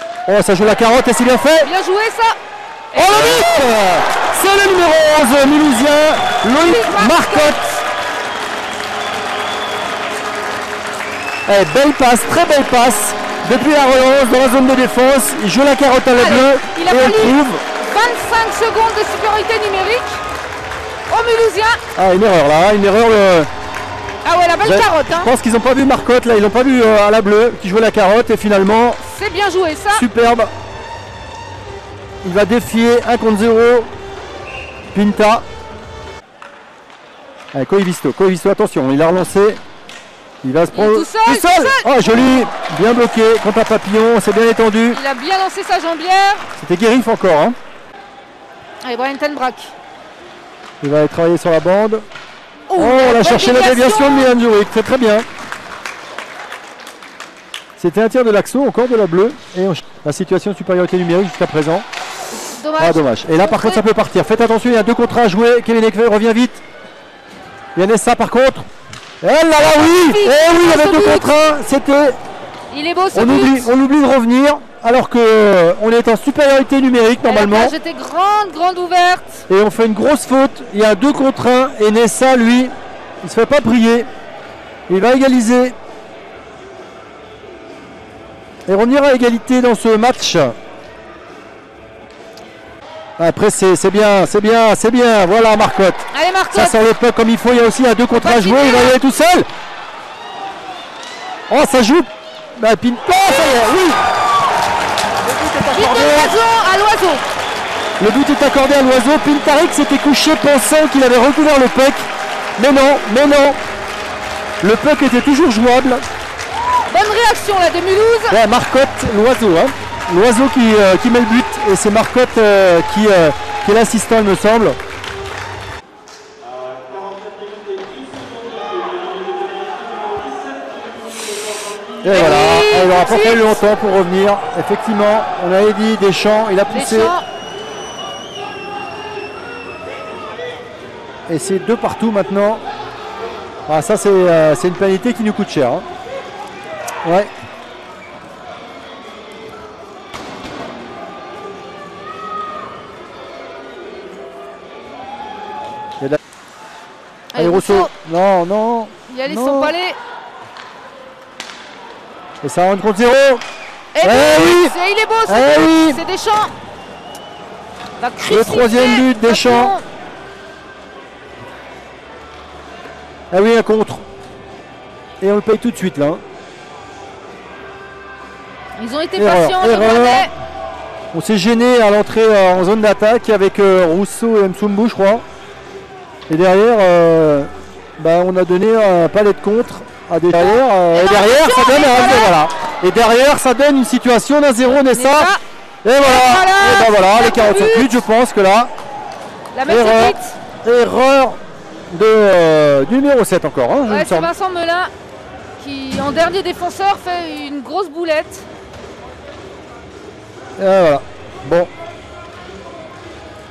Oh, ça joue la carotte et c'est bien fait. Bien joué ça Oh, le but C'est le numéro 11 mulhousien, Loïc Marcotte. Eh, belle passe, très belle passe. Depuis la relance dans la zone de défense, il joue la carotte à la bleue il a et on trouve. 25 secondes de supériorité numérique au Mulhousien. Ah, une erreur là, une erreur. euh, Ah ouais, la belle carotte. Hein. Je pense qu'ils n'ont pas vu Marcotte là, ils n'ont pas vu euh, à la bleue qui jouait la carotte et finalement, C'est bien joué ça. superbe. Il va défier 1 contre 0. Pinta. Allez, Coevisto, Coevisto, attention, il a relancé. Il va se Il est prendre. tout seul, tout seul. Oh, joli Bien bloqué contre un papillon, c'est bien étendu. Il a bien lancé sa jambière. C'était Guérif encore. Hein. Allez, Brian Tenbrack. Il va aller travailler sur la bande. Oh, Oh, on a cherché la déviation de. Milan Zurich, très très bien. C'était un tir de l'Axo, encore de la bleue. Et on- la situation de supériorité numérique jusqu'à présent. Dommage. Ah dommage. Et là par contre ça peut partir. Faites attention, il y a deux contre un à jouer. Kevin Ekve revient vite. Il y a Nessa par contre. Et là là oui. Eh oui, il y avait deux un. C'était. Il est beau ce On but. oublie, on oublie de revenir. Alors que euh, on est en supériorité numérique Et La normalement. plage était grande, grande ouverte. Et on fait une grosse faute. Il y a deux contre un. Et Nessa, lui, il se fait pas prier. Il va égaliser. Et revenir à égalité dans ce match. Après, c'est bien, c'est bien, c'est bien. Voilà, Marcotte. Allez, Ça Marcotte. sort le puck comme il faut. Il y a aussi un deux contre va un à jouer. finir. Il va y aller tout seul. Oh, ça joue. Bah, Pinto, ça y est, oui. Le but est accordé. à l'oiseau. Le but est accordé à l'oiseau. Pintarik s'était couché pensant qu'il avait recouvert le puck. Mais non, mais non. Le puck était toujours jouable. Bonne réaction là de Mulhouse. Ouais, Marcotte, l'oiseau. Hein. L'oiseau qui, euh, qui met le but. Et c'est Marcotte euh, qui, euh, qui est l'assistant, il me semble. Et voilà, oui, il tout pas fallu longtemps pour revenir. Effectivement, on avait dit Deschamps, il a poussé. Deschamps. Et c'est deux partout maintenant. Ah, ça, c'est euh, c'est une pénalité qui nous coûte cher. hein. Ouais. Il y a de la- Allez, Rousseau. Non, non. Il y a les Non. son palais. Et ça rentre contre zéro. Et Eh oui. C'est- Il est beau, Eh c'est oui. c'est Deschamps. Va Le troisième but, Deschamps. Ah oui, un contre. Et on le paye tout de suite là. Ils ont été Erreur, patients, erreur. On s'est gêné à l'entrée euh, en zone d'attaque avec euh, Rousseau et Msumbu, je crois. Et derrière, euh, bah, on a donné un palais de contre à des derrière. euh, Et et derrière, ça donne un voilà. voilà. Et derrière, ça donne une situation d'un zéro, n'est-ce pas Et voilà. Et ben voilà, les Perte de 45 but. buts, je pense que là, La même Erreur. erreur de, euh, numéro 7 encore. hein, Ouais, c'est. Vincent Melin qui, en dernier défenseur, fait une grosse boulette. Et voilà. Bon.